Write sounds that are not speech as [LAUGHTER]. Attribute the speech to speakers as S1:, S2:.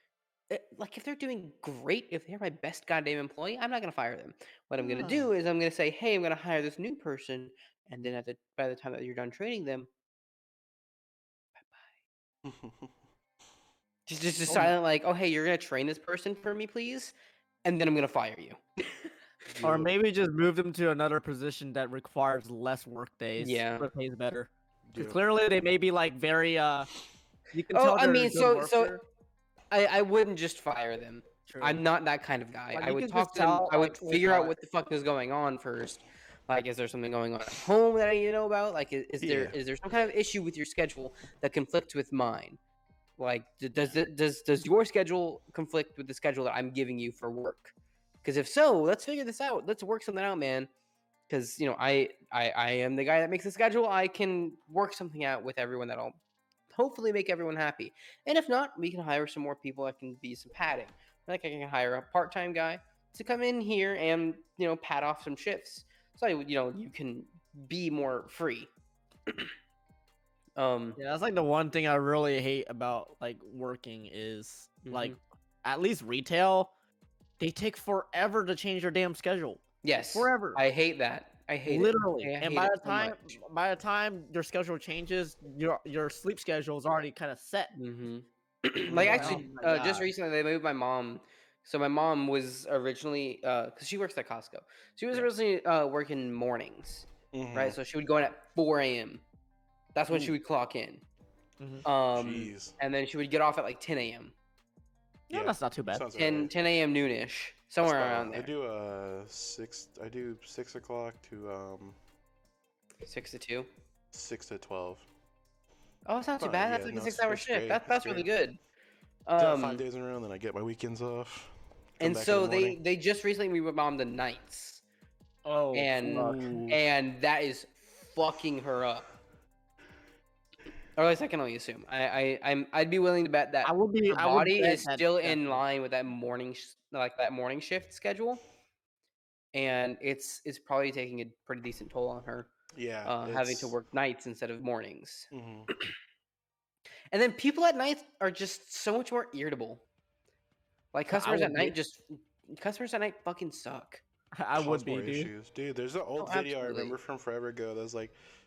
S1: like if they're doing great, if they're my best goddamn employee, I'm not gonna fire them. What I'm gonna
S2: Yeah.
S1: do is I'm gonna say, hey, I'm gonna hire this new person, and then at the by the time that you're done training them, just just a
S2: Oh.
S1: silent like, oh hey, you're gonna train this person for me, please, and then I'm gonna fire you. [LAUGHS]
S2: Or maybe just move them to another position that requires less work days.
S1: Yeah.
S2: But pays better. clearly they may be like very uh You can
S1: Oh,
S2: tell
S1: I mean, so- so-
S2: worker.
S1: I, I wouldn't just fire them.
S2: True.
S1: I'm not that kind of guy.
S2: Like,
S1: I would talk to them.
S2: tell,
S1: I would
S2: like,
S1: figure out what the fuck is going on first. Like, is there something going on at home that I need to know about? Like, is, is there
S3: Yeah.
S1: is there some kind of issue with your schedule that conflicts with mine? Like, does does does your schedule conflict with the schedule that I'm giving you for work? Because if so, let's figure this out. Let's work something out, man. Because you know, I, I I am the guy that makes the schedule. I can work something out with everyone that'll hopefully make everyone happy. And if not, we can hire some more people that can be some padding. Like I can hire a part-time guy to come in here and you know pad off some shifts, so you know you can be more free. [CLEARS THROAT] um,
S2: Yeah, that's like the one thing I really hate about like working is like
S1: Mm-hmm.
S2: at least retail, they take forever to change their damn schedule.
S1: yes,
S2: Forever.
S1: I hate that. I hate it.
S2: Literally.
S1: I
S2: and by the
S1: so
S2: time
S1: much.
S2: by the time your schedule changes, your your sleep schedule is already kind of set.
S1: hmm [CLEARS THROAT] like actually,
S2: Oh
S1: uh, just recently they moved my mom. So my mom was originally because she works at Costco. She was originally uh, working mornings,
S3: Mhm.
S1: right? So she would go in at 4 a.m. That's when she would clock in.
S2: Mhm.
S1: Um,
S3: Jeez.
S1: and then she would get off at like 10 a.m.
S2: No,
S3: Yeah,
S2: that's not too bad.
S3: Sounds
S1: 10, 10 a.m. noonish,
S3: That's
S1: somewhere
S3: fine.
S1: around there.
S3: I do uh six. I do six o'clock to um
S1: Six to two.
S3: six to twelve.
S1: Oh, it's not too
S3: Fine,
S1: bad. That's
S3: yeah,
S1: like
S3: no,
S1: a six-hour shift.
S3: great,
S1: That, that's really good.
S3: Do that
S1: Um,
S3: five days in a row, and then I get my weekends off.
S1: and so
S3: the
S1: they they just recently moved my mom to nights,
S2: Oh,
S1: and
S2: fuck.
S1: And that is fucking her up. Or at least I can only assume. I, I I'm I'd be willing to bet that
S2: I would be.
S1: her
S2: I would
S1: body
S2: bet
S1: is
S2: that-
S1: still in line with that morning sh- like that morning shift schedule, and it's it's probably taking a pretty decent toll on her
S3: yeah,
S1: uh, having to
S3: it's-
S1: work nights instead of mornings.
S3: mhm. [CLEARS THROAT]
S1: And then people at night are just so much more irritable. Like
S2: I
S1: customers at
S2: would
S1: night
S2: be.
S1: just customers at night fucking suck. [LAUGHS]
S2: I would
S3: cause
S2: be,
S3: more
S2: dude.
S3: issues. Dude, there's an old
S1: Oh,
S3: video I
S1: absolutely.
S3: remember from forever ago. that was like